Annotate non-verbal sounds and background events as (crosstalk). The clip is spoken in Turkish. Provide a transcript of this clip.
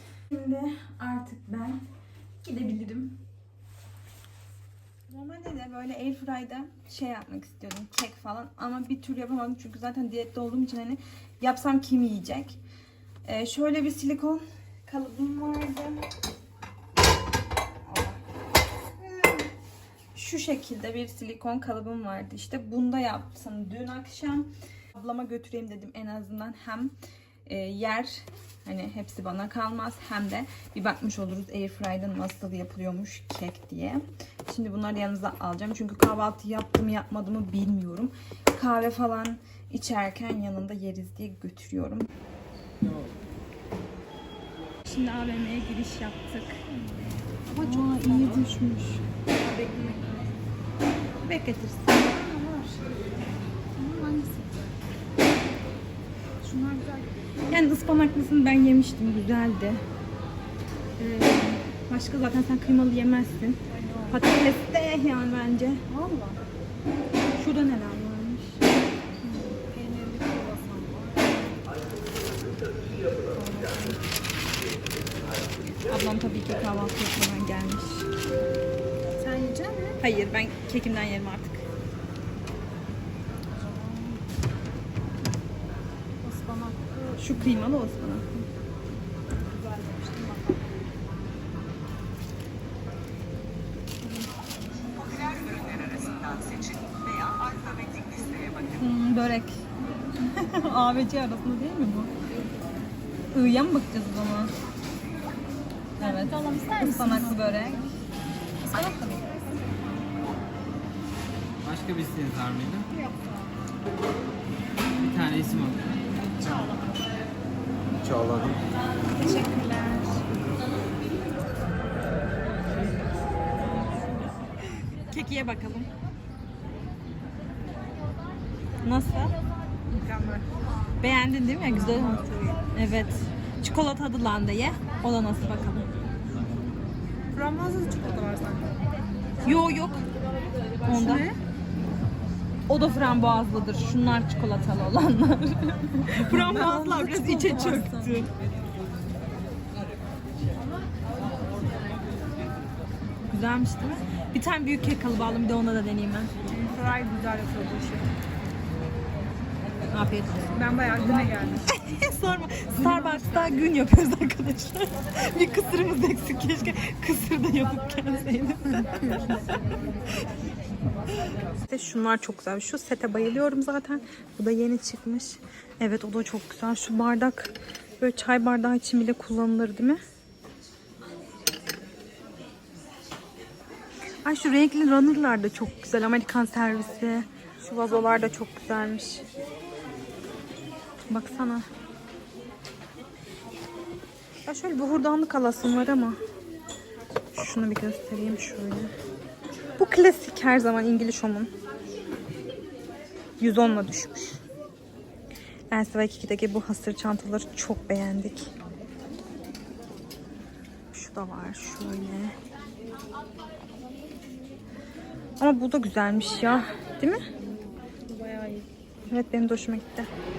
Şimdi artık ben gidebilirim. Normalde de böyle airfry'da şey yapmak istiyordum. Kek falan ama bir tür yapamadım çünkü zaten diyette olduğum için hani yapsam kim yiyecek? Ee, şöyle bir silikon kalıbım vardı. Şu şekilde bir silikon kalıbım vardı. İşte bunda yaptım dün akşam. Ablama götüreyim dedim en azından hem e, yer hani hepsi bana kalmaz hem de bir bakmış oluruz airfry'da nasıl yapılıyormuş kek diye. Şimdi bunları yanınıza alacağım. Çünkü kahvaltı yaptım yapmadım mı bilmiyorum. Kahve falan içerken yanında yeriz diye götürüyorum. Şimdi AVM'ye giriş yaptık. Ama çok iyi düşmüş. Bekletirsin. Şunlar güzel. Yani ıspanaklısını ben yemiştim. Güzeldi. Ee, başka zaten sen kıymalı yemezsin. Patates de yani bence. Valla. Şurada neler varmış? Peynirli kruvasan var. Ablam tabii ki kahvaltı yapmadan gelmiş. Sen yiyecek misin? Hayır ben kekimden yerim artık. Ispanaklı Şu kıymalı ıspanak. güzel demiştim bakalım. Hmm, börek. (laughs) ABC arasında değil mi bu? I'ya mı bakacağız o zaman? Evet. Tamam ister misin? Ispanaklı börek. Mı? Başka bir isteğiniz var mıydı? Yok. Bir tane isim alın. Çağla. Çağladım. Teşekkürler. Kekiye bakalım. Nasıl? Mükemmel. Beğendin değil mi? Güzel mi? Evet. Çikolatalı landa ye. O da nasıl bakalım. Frambuazlı çikolata var sanki. Yo yok. Onda. Ne? O da frambuazlıdır. Şunlar çikolatalı olanlar. (laughs) Frambuazlar biraz içe çöktü. Güzelmiş değil mi? Bir tane büyük kek kalıbı aldım. Bir de ona da deneyeyim ben. Fry güzel yapıyor bu işi. Afiyet olsun. Ben bayağı güne geldim. (laughs) Sorma. Starbucks'ta gün yapıyoruz arkadaşlar. (laughs) bir kısırımız eksik keşke. Kısır da yapıp gelseydim. (laughs) İşte şunlar çok güzel. Şu sete bayılıyorum zaten. Bu da yeni çıkmış. Evet o da çok güzel. Şu bardak böyle çay bardağı için bile kullanılır değil mi? Ay şu renkli runner'lar da çok güzel. Amerikan servisi. Şu vazolar da çok güzelmiş. Baksana. Ya şöyle bir hurdanlık alasım var ama. Şunu bir göstereyim şöyle. Bu klasik her zaman İngiliz Home'un. 110'la düşmüş. Ve Kiki'deki bu hasır çantaları çok beğendik. Şu da var şöyle. Ama bu da güzelmiş ya. Değil mi? Bayağı iyi. Evet benim de hoşuma gitti.